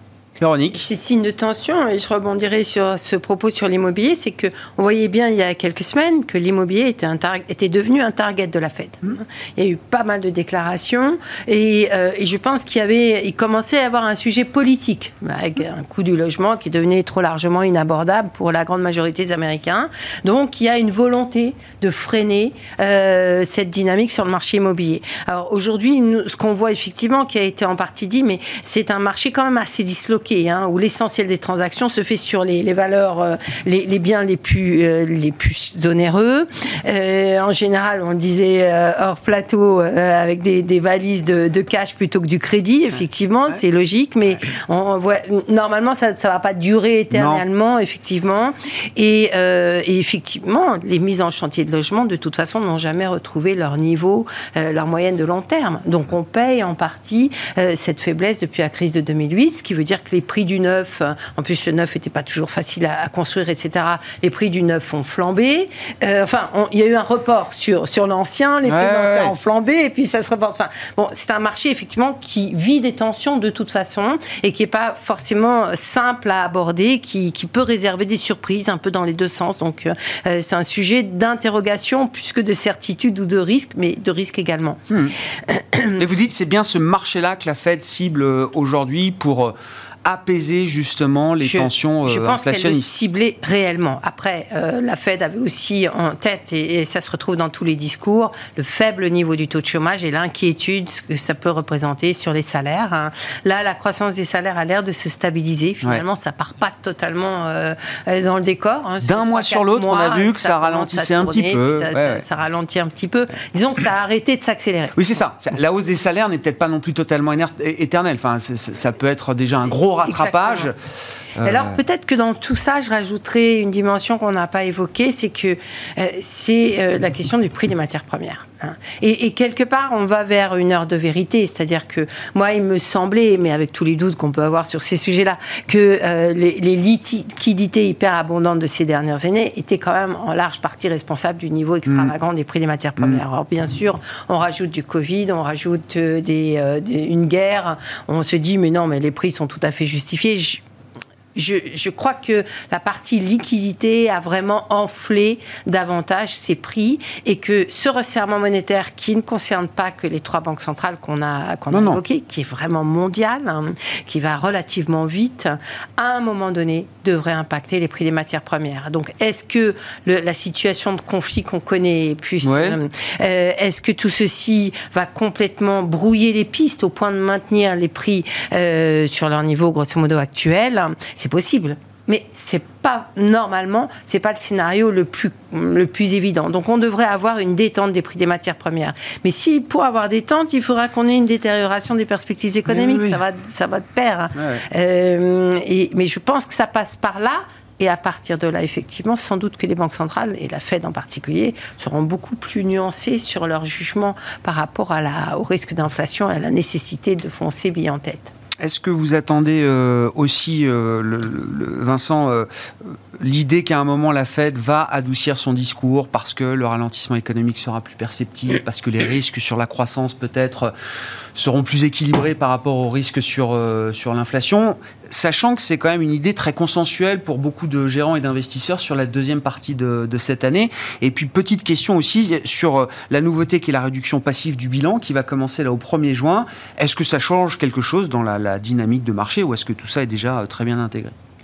Véronique Ces signes de tension, et je rebondirai sur ce propos sur l'immobilier, c'est que on voyait bien il y a quelques semaines que l'immobilier était, devenu un target de la Fed. Mmh. Il y a eu pas mal de déclarations et, euh, je pense qu'il y avait, il commençait à y avoir un sujet politique avec un coût du logement qui devenait trop largement inabordable pour la grande majorité des Américains. Donc il y a une volonté de freiner euh, cette dynamique sur le marché immobilier. Alors aujourd'hui, ce qu'on voit effectivement, qui a été en partie dit, mais c'est un marché quand même assez disloqué Hein, où l'essentiel des transactions se fait sur les, valeurs, euh, les, biens les plus, euh, les plus onéreux. Euh, en général, on disait hors plateau, avec des, valises de, cash plutôt que du crédit, effectivement, c'est logique, mais on voit, normalement, ça ne va pas durer éternellement, effectivement. Et, et, effectivement, les mises en chantier de logement, de toute façon, n'ont jamais retrouvé leur niveau, leur moyenne de long terme. Donc on paye en partie cette faiblesse depuis la crise de 2008, ce qui veut dire que les les prix du neuf, euh, en plus le neuf n'était pas toujours facile à, construire, etc. Les prix du neuf ont flambé. Euh, enfin, il y a eu un report sur, sur l'ancien, les prix de l'ancien ont flambé, et puis ça se reporte. Enfin, bon, c'est un marché effectivement qui vit des tensions de toute façon et qui n'est pas forcément simple à aborder, qui, qui, peut réserver des surprises un peu dans les deux sens. Donc, euh, c'est un sujet d'interrogation plus que de certitude ou de risque, mais de risque également. Hmm. Mais vous dites c'est bien ce marché-là que la Fed cible aujourd'hui pour apaiser justement les tensions Je euh, pense qu'elle le ciblait réellement. Après, euh, la Fed avait aussi en tête, et, ça se retrouve dans tous les discours, le faible niveau du taux de chômage et l'inquiétude que ça peut représenter sur les salaires. Hein. Là, la croissance des salaires a l'air de se stabiliser. Finalement, ça part pas totalement euh, dans le décor. Hein. D'un mois sur l'autre, on a vu que ça, ralentissait un petit peu. Ça, ralentit un petit peu. Disons que ça a arrêté de s'accélérer. Oui, c'est ça. La hausse des salaires n'est peut-être pas non plus totalement éternelle. Enfin, ça peut être déjà un gros rattrapage. Euh, Alors peut-être que dans tout ça, je rajouterai une dimension qu'on n'a pas évoquée, c'est que euh, c'est euh, la question du prix des matières premières. Hein. Et, quelque part, on va vers une heure de vérité, c'est-à-dire que moi, il me semblait, mais avec tous les doutes qu'on peut avoir sur ces sujets-là, que les, les, liquidités hyper abondantes de ces dernières années étaient quand même en large partie responsables du niveau extravagant mm. des prix des matières premières. Mm. Alors bien sûr, on rajoute du Covid, on rajoute des, une guerre, on se dit mais non, mais les prix sont tout à fait justifiés je, crois que la partie liquidité a vraiment enflé davantage ses prix et que ce resserrement monétaire qui ne concerne pas que les trois banques centrales qu'on a, qu'on a évoquées, qui est vraiment mondial, hein, qui va relativement vite, à un moment donné devrait impacter les prix des matières premières. Donc est-ce que la situation de conflit qu'on connaît plus, euh, euh, est-ce que tout ceci va complètement brouiller les pistes au point de maintenir les prix euh, sur leur niveau grosso modo actuel? C'est possible. Mais c'est pas normalement, c'est pas le scénario le plus le plus évident. Donc on devrait avoir une détente des prix des matières premières. Mais si pour avoir détente, il faudra qu'on ait une détérioration des perspectives économiques. Ça va ça va de pair. Euh, et, mais je pense que ça passe par là. Et à partir de là, effectivement, sans doute que les banques centrales, et la Fed en particulier, seront beaucoup plus nuancées sur leur jugement par rapport à la, au risque d'inflation et à la nécessité de foncer billet en tête. Est-ce que vous attendez euh, aussi, euh, Vincent, euh, l'idée qu'à un moment la Fed va adoucir son discours parce que le ralentissement économique sera plus perceptible, parce que les risques sur la croissance peut-être seront plus équilibrés par rapport aux risques sur, sur l'inflation, sachant que c'est quand même une idée très consensuelle pour beaucoup de gérants et d'investisseurs sur la deuxième partie de, cette année. Et puis petite question aussi sur la nouveauté qui est la réduction passive du bilan qui va commencer là au 1er juin. Est-ce que ça change quelque chose dans la dynamique de marché ou est-ce que tout ça est déjà euh, très bien intégré?